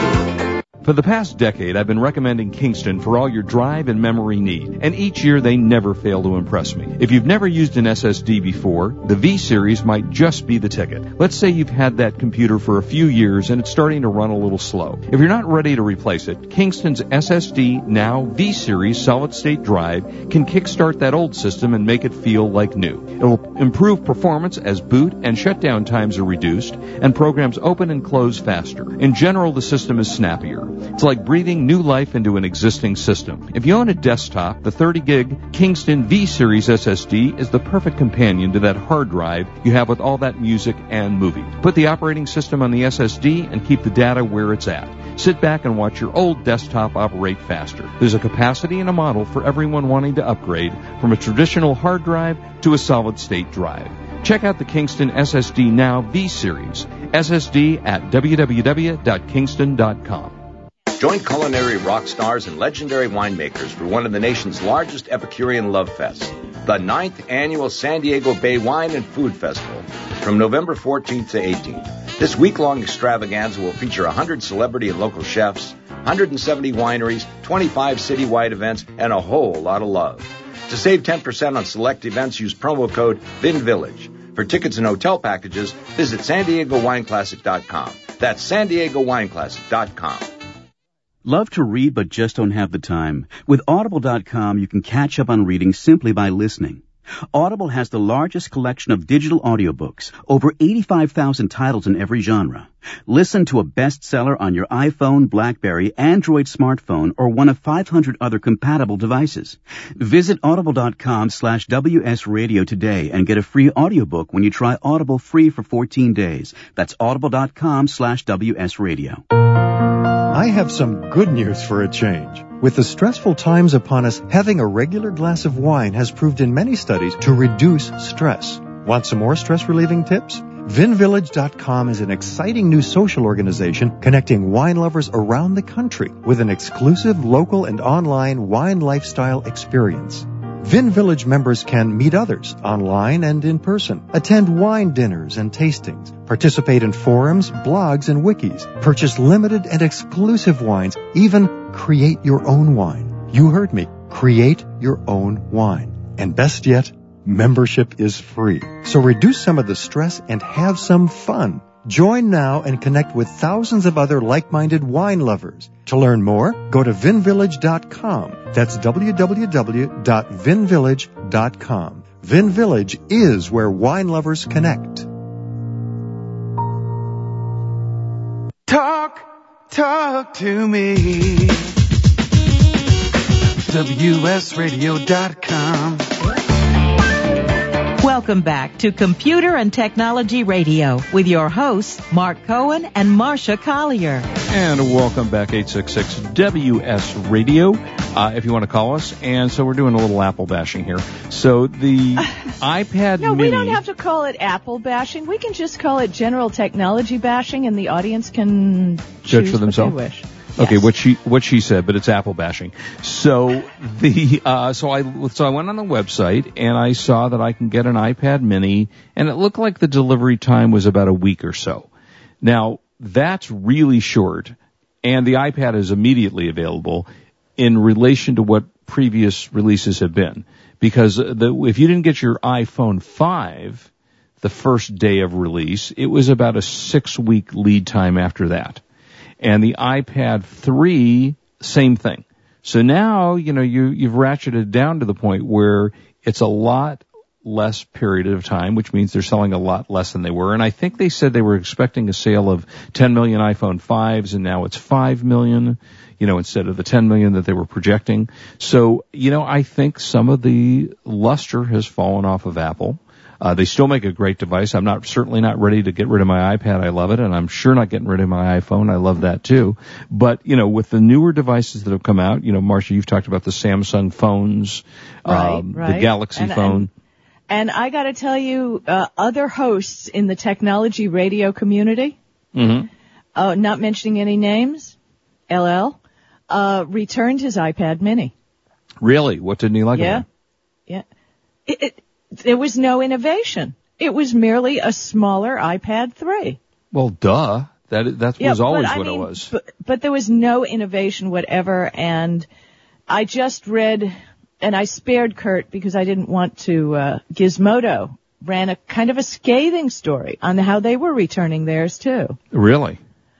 For the past decade, I've been recommending Kingston for all your drive and memory need, and each year they never fail to impress me. If you've never used an SSD before, the V series might just be the ticket. Let's say you've had that computer for a few years and it's starting to run a little slow. If you're not ready to replace it, Kingston's SSD Now V series solid state drive can kickstart that old system and make it feel like new. It'll improve performance as boot and shutdown times are reduced and programs open and close faster. In general, the system is snappier. It's like breathing new life into an existing system. If you own a desktop, the 30 gig Kingston V Series SSD is the perfect companion to that hard drive you have with all that music and movies. Put the operating system on the SSD and keep the data where it's at. Sit back and watch your old desktop operate faster. There's a capacity and a model for everyone wanting to upgrade from a traditional hard drive to a solid state drive. Check out the Kingston SSD Now V Series. SSD at www.kingston.com. Join culinary rock stars and legendary winemakers for one of the nation's largest Epicurean love fests, the ninth annual San Diego Bay Wine and Food Festival, from November 14th to 18th. This week-long extravaganza will feature 100 celebrity and local chefs, 170 wineries, 25 citywide events, and a whole lot of love. To save 10% on select events, use promo code VINVILLAGE. For tickets and hotel packages, visit san diego wineclassic.com. That's san diego wineclassic.com. Love to read but just don't have the time? With Audible.com, you can catch up on reading simply by listening. Audible has the largest collection of digital audiobooks, over 85,000 titles in every genre. Listen to a bestseller on your iPhone, Blackberry, Android smartphone, or one of 500 other compatible devices. Visit audible.com slash wsradio today and get a free audiobook when you try Audible free for 14 days. That's audible.com slash wsradio. I have some good news for a change. With the stressful times upon us, having a regular glass of wine has proved in many studies to reduce stress. Want some more stress relieving tips? VinVillage.com is an exciting new social organization connecting wine lovers around the country with an exclusive local and online wine lifestyle experience. Vin Village members can meet others online and in person, attend wine dinners and tastings, participate in forums, blogs, and wikis, purchase limited and exclusive wines, even create your own wine. You heard me. Create your own wine. And best yet, membership is free. So reduce some of the stress and have some fun. Join now and connect with thousands of other like-minded wine lovers. To learn more, go to vinvillage.com. That's www.vinvillage.com. Vin Village is where wine lovers connect. Talk, talk to me. WSRadio.com. Welcome back to Computer and Technology Radio with your hosts, Mark Cohen and Marsha Collier. And welcome back, 866-WS Radio, uh, if you want to call us. And so we're doing a little Apple bashing here. So the iPad No, mini. we don't have to call it Apple bashing. We can just call it general technology bashing, and the audience can Judge choose for themselves? What they wish. Okay, Yes. what she what she said, but it's Apple bashing. So the uh, so I so I went on the website and I saw that I can get an iPad Mini, and it looked like the delivery time was about a week or so. Now that's really short, and the iPad is immediately available in relation to what previous releases have been. Because the, if you didn't get your iPhone 5 the first day of release, it was about a six week lead time after that and the iPad 3, same thing. So now, you know, you, you've ratcheted down to the point where it's a lot less period of time, which means they're selling a lot less than they were. And I think they said they were expecting a sale of 10 million iPhone 5s and now it's 5 million, you know, instead of the 10 million that they were projecting. So, you know, I think some of the luster has fallen off of Apple. Uh, they still make a great device. I'm not certainly not ready to get rid of my iPad. I love it, and I'm sure not getting rid of my iPhone. I love that too. But you know, with the newer devices that have come out, you know, Marsha, you've talked about the Samsung phones, Right, um, the. Galaxy And- phone. and- And I got to tell you, uh, other hosts in the technology radio community, hmm uh, not mentioning any names, LL, uh, returned his iPad Mini. Really, what didn't he like? Yeah, about yeah. It, it, there was no innovation. It was merely a smaller iPad 3. Well, duh. That that Yeah, was always what mean, it was. But, but there was no innovation whatever, and I just read, and I spared Kurt because I didn't want to. Uh, Gizmodo ran a kind of a scathing story on how they were returning theirs too. really.